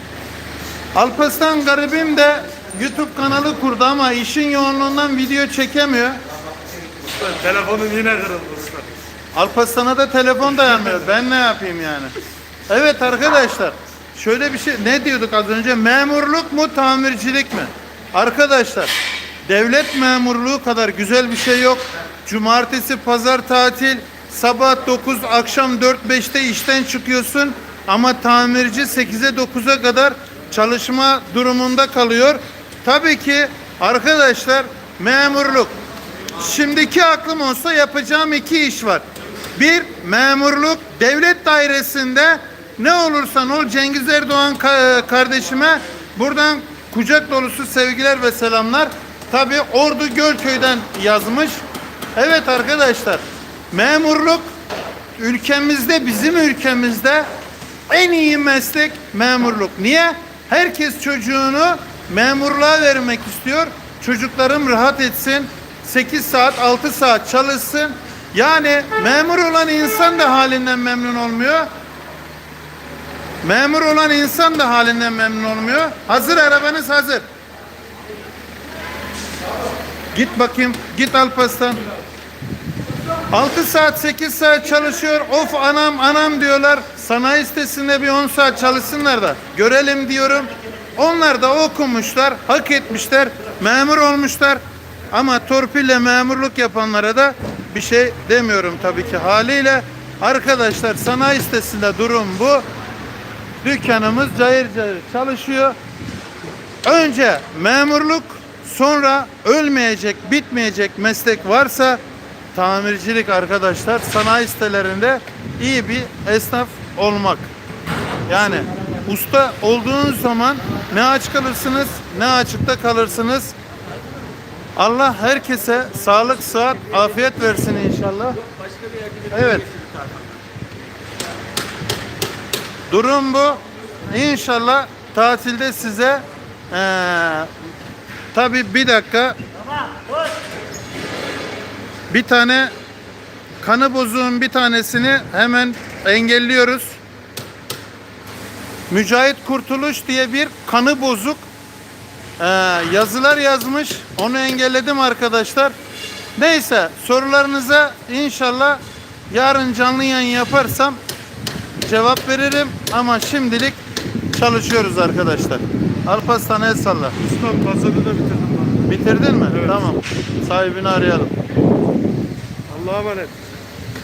Alparslan garibim de YouTube kanalı kurdu ama işin yoğunluğundan video çekemiyor. Telefonum yine kırıldı usta. Alparslan'a da telefon dayanmıyor. Ben ne yapayım yani? Evet arkadaşlar. Şöyle bir şey ne diyorduk az önce? Memurluk mu tamircilik mi? Arkadaşlar devlet memurluğu kadar güzel bir şey yok. Cumartesi pazar tatil. Sabah 9 akşam 4-5'te işten çıkıyorsun. Ama tamirci 8'e 9'a kadar çalışma durumunda kalıyor. Tabii ki arkadaşlar memurluk Şimdiki aklım olsa yapacağım iki iş var. Bir, memurluk devlet dairesinde ne olursan ol Cengiz Erdoğan ka- kardeşime buradan kucak dolusu sevgiler ve selamlar. Tabi Ordu Gölköy'den yazmış. Evet arkadaşlar, memurluk ülkemizde, bizim ülkemizde en iyi meslek memurluk. Niye? Herkes çocuğunu memurluğa vermek istiyor. Çocuklarım rahat etsin. 8 saat, 6 saat çalışsın. Yani memur olan insan da halinden memnun olmuyor. Memur olan insan da halinden memnun olmuyor. Hazır arabanız hazır. Git bakayım. Git Alparslan. 6 saat 8 saat çalışıyor. Of anam anam diyorlar. Sanayi sitesinde bir 10 saat çalışsınlar da görelim diyorum. Onlar da okumuşlar, hak etmişler, memur olmuşlar. Ama torpille memurluk yapanlara da bir şey demiyorum tabii ki haliyle. Arkadaşlar sanayi sitesinde durum bu. Dükkanımız cayır cayır çalışıyor. Önce memurluk, sonra ölmeyecek, bitmeyecek meslek varsa tamircilik arkadaşlar. Sanayi sitelerinde iyi bir esnaf olmak. Yani usta olduğunuz zaman ne aç kalırsınız, ne açıkta kalırsınız. Allah herkese sağlık, sıhhat, afiyet versin inşallah. Evet. Durum bu. İnşallah tatilde size eee tabi bir dakika bir tane kanı bozuğun bir tanesini hemen engelliyoruz. Mücahit Kurtuluş diye bir kanı bozuk eee, yazılar yazmış. Onu engelledim arkadaşlar. Neyse sorularınıza inşallah yarın canlı yayın yaparsam cevap veririm ama şimdilik çalışıyoruz arkadaşlar. Alparslan el salla. Ustam pazarı da bitirdim ben. Bitirdin mi? Evet. Tamam. Sahibini arayalım. Allah'a emanet.